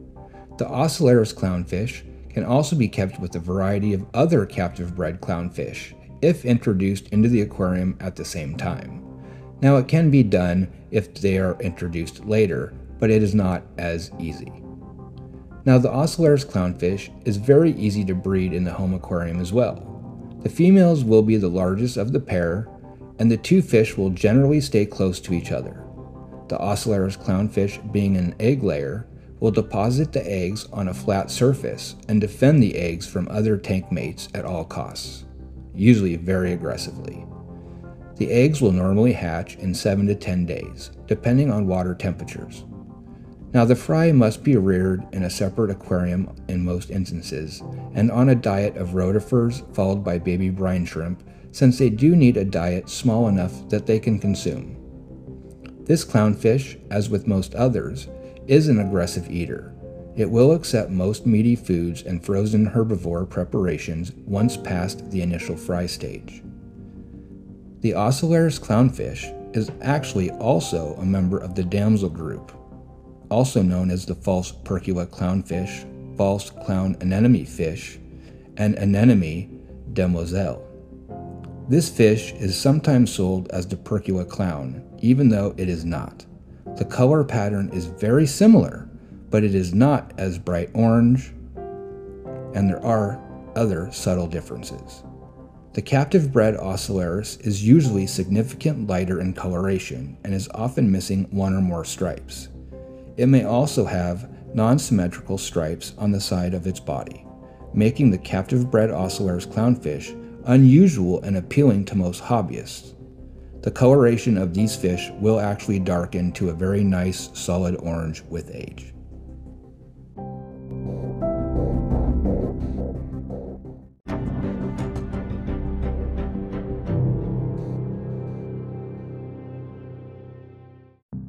The Ocellaris clownfish can also be kept with a variety of other captive bred clownfish if introduced into the aquarium at the same time. Now, it can be done if they are introduced later, but it is not as easy. Now, the Ocellaris clownfish is very easy to breed in the home aquarium as well. The females will be the largest of the pair, and the two fish will generally stay close to each other. The Ocellaris clownfish being an egg layer, will deposit the eggs on a flat surface and defend the eggs from other tank mates at all costs, usually very aggressively. The eggs will normally hatch in 7 to 10 days, depending on water temperatures. Now, the fry must be reared in a separate aquarium in most instances, and on a diet of rotifers followed by baby brine shrimp, since they do need a diet small enough that they can consume. This clownfish, as with most others, is an aggressive eater. It will accept most meaty foods and frozen herbivore preparations once past the initial fry stage. The Ocellaris clownfish is actually also a member of the damsel group, also known as the false percula clownfish, false clown anemone fish, and anemone demoiselle. This fish is sometimes sold as the percula clown, even though it is not. The color pattern is very similar, but it is not as bright orange, and there are other subtle differences. The captive bred Ocellaris is usually significant lighter in coloration and is often missing one or more stripes. It may also have non symmetrical stripes on the side of its body, making the captive bred Ocellaris clownfish unusual and appealing to most hobbyists. The coloration of these fish will actually darken to a very nice solid orange with age.